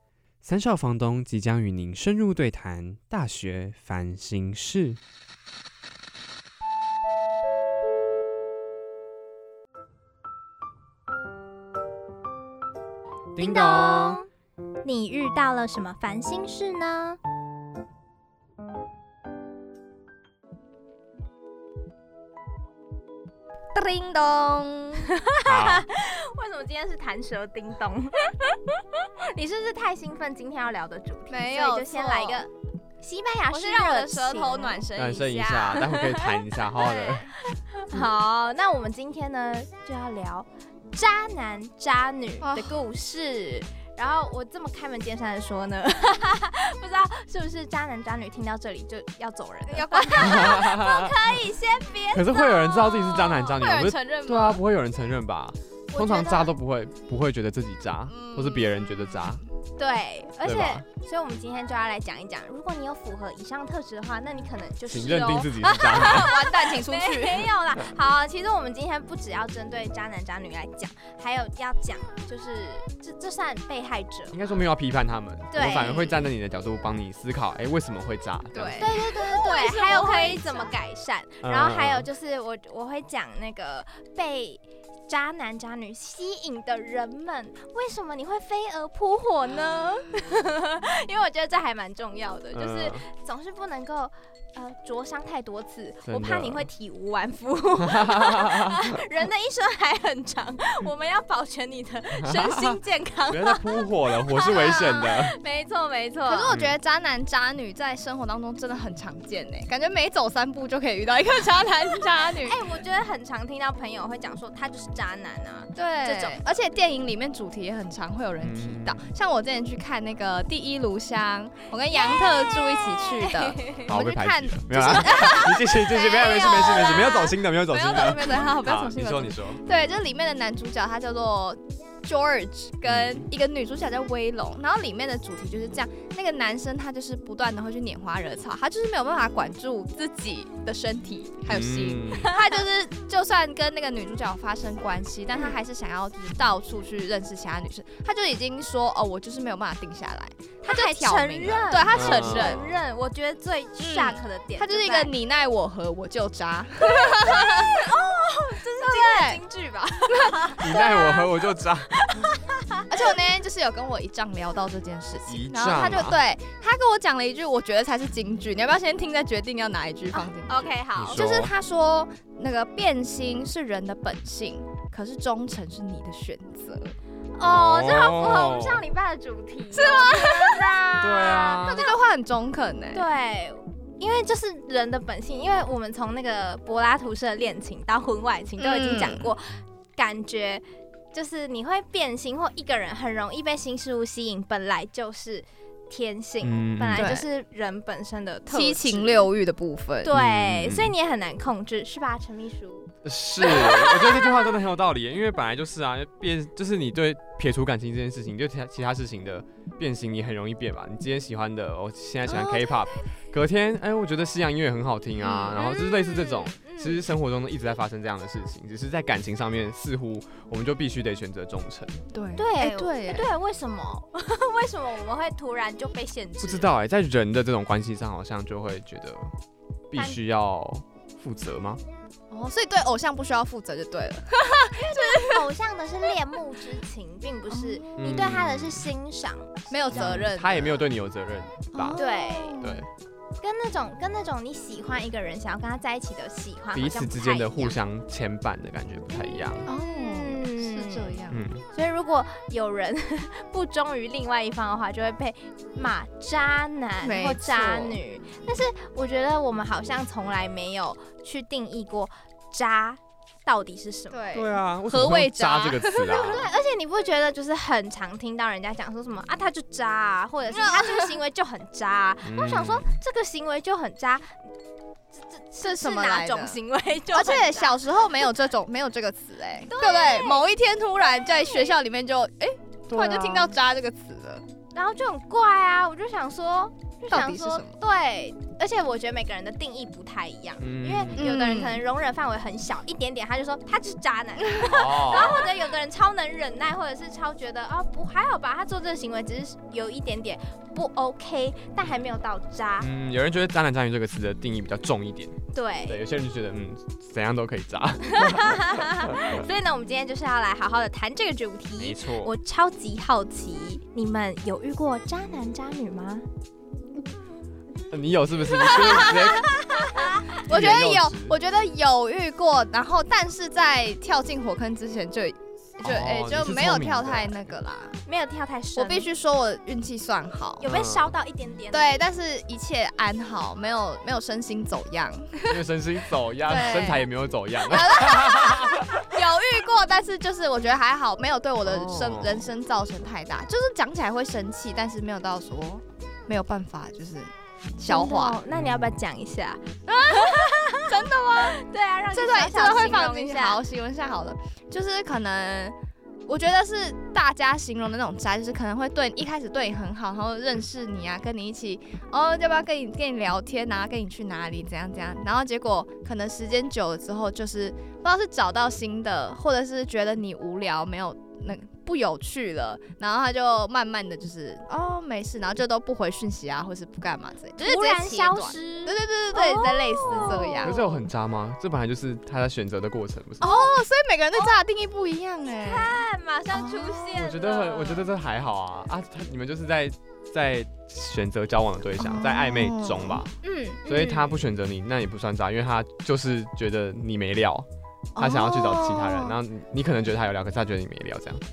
三少房东即将与您深入对谈大学烦心事。叮咚，你遇到了什么烦心事呢？叮咚，好，为什么今天是弹舌叮咚？ 你是不是太兴奋今天要聊的主题？ 没所以有就先来一个错西班牙我式是让我的热舌情头暖身暖身一一下，待会可以谈一下，好好的。好，那我们今天呢就要聊渣男渣女的故事。然后我这么开门见山的说呢， 不知道是不是渣男渣女听到这里就要走人了？要关掉，可以先别走。 可是会有人知道自己是渣男渣女会吗，不有人是？承认吗？对啊，，不会有人承认吧？我通常觉得渣都不会，不会觉得自己渣，嗯都是别人觉得渣。对，而对且吧，所以我们今天就要来讲一讲，如果你有符合以上特质的话，那你可能就是请认定哦自己是渣男。完蛋，请出 去。 没有 啦，好，其实我们今天不只要针对渣男渣女来讲，还有要讲就是这这算被害者。应该说没有要批判他们，对我反而会站在你的角度帮你思考，哎，为什么会渣？这样对对对对对什对，么还有可会以怎么改善，嗯然后还有就是我我会讲那个被渣男渣女吸引的人们，为什么你会飞蛾扑火 呢？因为我觉得这还蛮重要的，就是嗯总是不能够呃灼伤太多次，真的我怕你会体无完 肤。人的一生还很长，我们要保全你的身心健 康 不。要再扑火了，火是危险的。嗯没错没错，可是我觉得渣男渣女在生活当中真的很常见呢，感觉每走三步就可以遇到一个 渣男渣女哎、。我觉得很常听到朋友会讲说他就是渣男啊，对，这种而且电影里面主题也很常会有人提到，像我之前去看那个《第一炉香》，我跟杨特助一起去的，好，我被们去排看挤了，没有啦， 你继续继续，没有没事没事没事，没有走心的，没有走没心有的走。心，没有走心，好，不要好，走心，你不要说走你心。说，对，就是里面的男主角他叫做 George，跟一个女主角叫威龙，然后里面的主题就是这样，那个男生他就是不断的会去拈花惹草，他就是没有办法管住自己的身体还有心，嗯他就是就算跟那个女主角发生关系，但他还是想要就是到处去认识其他女生，他就已经说哦，我就是没有办法定下来，他就还挑承明认，了，对他承嗯认。承认，我觉得最 shock 的点，他就是一个你奈我何，我就渣。京剧吧，你奈我何我就渣。而且我那天就是有跟我姨丈聊到这件事姨情，然丈后啊他就对他跟我讲了一句，我觉得才是金句，你要不要先听再决定要哪一句放进啊去？ OK，好你，说就是他说那个变心是人的本性，可是忠诚是你的选择。哦，这好符合我们上礼拜的主题，是吗？对。那啊，这句话很中肯欸呢、对，因为这是人的本性，因为我们从那个柏拉图式的恋情到婚外情都已经讲过，嗯感觉就是你会变心，或一个人很容易被新事物吸引，本来就是天性，嗯本来对就是人本身的特质七情。六欲的部分，对，嗯所以你也很难控制，是吧，陈秘书？ 是，我觉得这句话真的很有道理，因为本来就是啊，变就是你对撇除感情这件事情，就其他其他事情的变形，你很容易变吧。你今天喜欢的，我现在喜欢哦 K-pop，隔天哎，我觉得西洋音乐很好听啊，嗯然后就是类似这种。嗯，其实生活中一直在发生这样的事情，只是在感情上面，似乎我们就必须得选择忠诚。对对哎哎对对，为什么？ 为什么我们会突然就被限制？不知道哎、在人的这种关系上，好像就会觉得必须要负责吗？哦，所以对偶像不需要负责就对了。偶像的是恋慕之情，并不是嗯你对他的是欣赏，没有责任他也没有对你有责任哦吧？对对，跟那种跟那种你喜欢一个人，想要跟他在一起的喜欢，彼此之间的互相。相牵绊的感觉不太一样。哦，嗯是这样。嗯，所以如果有人 不忠于另外一方的话，就会被骂渣男没或渣错女。但是我觉得我们好像从来没有去定义过渣到底是什么。对对啊，为什何么会谓用渣渣这个词 啊？而且你不觉得就是很常听到人家讲说什么啊，他就渣啊，或者 是他这个行为就很渣、啊。嗯我想说，这个行为就很渣，这这是什么哪来种的行为 就 而很渣？且小时候没有这种 没有这个词哎、对不对？某一天突然在学校里面就哎、突然就听到“渣”这个词了，然后就很怪啊，我就想说，到想底是说什么？对，而且我觉得每个人的定义不太一样。嗯因为 有的人可能容忍范围很小一点点，他就说他就是渣男，然哦，后或者有的人超能忍耐，或者是超觉得啊不还好吧，他做这个行为只是有一点点不 OK，但还没有到渣。嗯，有人觉得“渣男渣女”这个词的定义比较重一点，对，对，有些人就觉得嗯，怎样都可以渣，所以呢，我们今天就是要来好好的谈这个主没题。错。我超级好奇，你们有遇过渣男渣女吗？你有是不是？你是不是直接我觉得欲言又有止，我觉得有遇过，然后但是在跳进火坑之前就就哦哎、你就是没有聪明跳的太那个啦。没有跳太深，我必须说我运气算好。有嗯被烧到一点点。，对，但是一切安好，没有没有身心走样。因为身心走样，对身材也没有走样。 有遇过，但是就是我觉得还好，没有对我的生、哦人生造成太大。就是讲起来会生气，但是没有到说没有办法就是消化。。哦那你要不要讲一 下？真的吗？对啊，让你这段小这小段会形容放进一去，下好，。我形容一下好了，就是可能。我觉得是大家形容的那种渣，就是可能会对一开始对你很好，然后认识你啊，跟你一起哦，要不要跟你跟你聊天啊，跟你去哪里，怎样怎样，然后结果可能时间久了之后，就是不知道是找到新的，或者是觉得你无聊，没有那不有趣了，然后他就慢慢的就是哦没事，然后就都不回讯息啊，或是不干嘛之类，就是突直然接切断消，失。哦对对对对对，在类似这样可。是有很渣吗？这本来就是他在选择的过程，不是吗？哦，所以每个人对渣的定义不一样哎、看，马上出现哦了。我觉得很，我觉得这还好啊啊！他你们就是在在选择交往的对象哦，在暧昧中吧，嗯，嗯所以他不选择你，那也不算渣，因为他就是觉得你没料，他想要去找其他哦人，然后你你可能觉得他有料，可是他觉得你没料，这样。